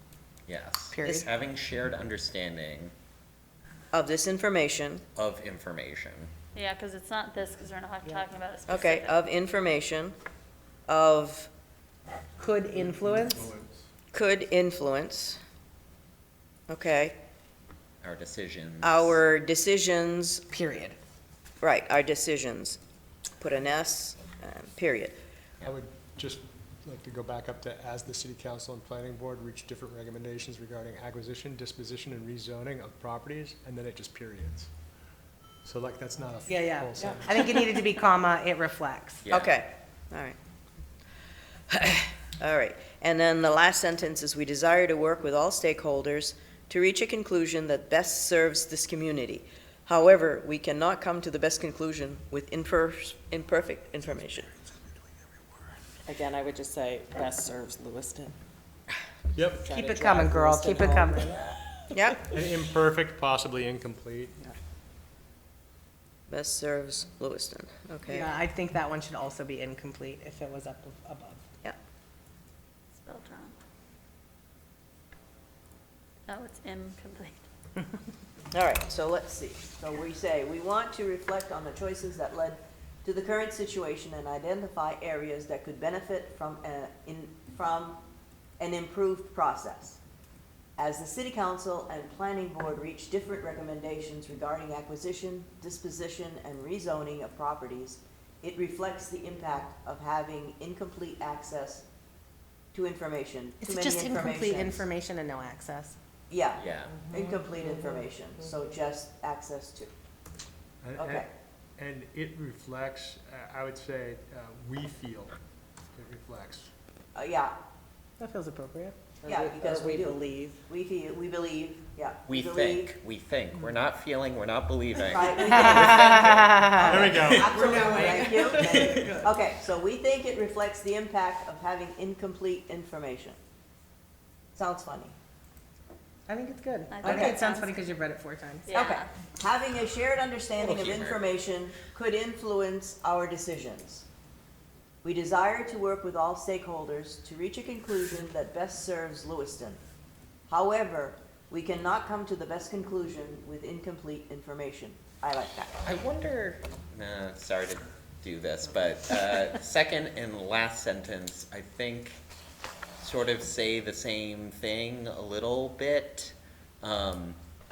Yes. Period. Having shared understanding Of this information, of information. Yeah, because it's not this, because we're not talking about it okay, oh. specifically. of information, of could influence could influence, okay, Our decisions. our decisions, period. right, our decisions. Put an S, uh, period. I would just like to go back up to, as the city council and planning board reach different recommendations regarding acquisition, disposition, and rezoning of properties, and then it just periods. So like, that's not a full Yeah, yeah. sentence. I think it needed to be comma, it reflects. Yeah. Okay, all right. All right, and then the last sentence is, "We desire to work with all stakeholders to reach a conclusion that best serves this community. However, we cannot come to the best conclusion with imper- imperfect information." Again, I would just say best serves Lewiston. Yep, Try Keep to it drive coming, girl, Lewiston keep it home. coming. Yeah, and imperfect, possibly incomplete. best serves Lewiston, okay. Yeah, I think that one should also be incomplete if it was up above. Spelled wrong. No, Oh, it's incomplete. All right, so let's see. So we say, we want to reflect on the choices that led to the current situation and identify areas that could benefit from, a- in, from an improved process. As the city council and planning board reach different recommendations regarding acquisition, disposition, and rezoning of properties, it reflects the impact of having incomplete access to information, too Is it many just incomplete informations. information and no access? Yeah, Yeah. incomplete information, so just access to. And- and- Okay. And it reflects, uh, I would say, uh, we feel it reflects. Uh, yeah, That feels appropriate. Yeah, Or we- because or we do. believe. we feel, we believe, yeah. We believe, think, we think. We're not feeling, we're not believing. Right, we think. There we go. Absolutely, thank you, thank you. Okay, so we think it reflects the impact of having incomplete information. Sounds funny. I think it's good. I I think it think it sounds sounds funny because you've read it four times. Okay. Yeah. Having a shared understanding of Little humor. information could influence our decisions. We desire to work with all stakeholders to reach a conclusion that best serves Lewiston. However, we cannot come to the best conclusion with incomplete information. I like that. I wonder, nah, sorry to do this, but, uh, second and last sentence, I think, sort of say the same thing a little bit. Um,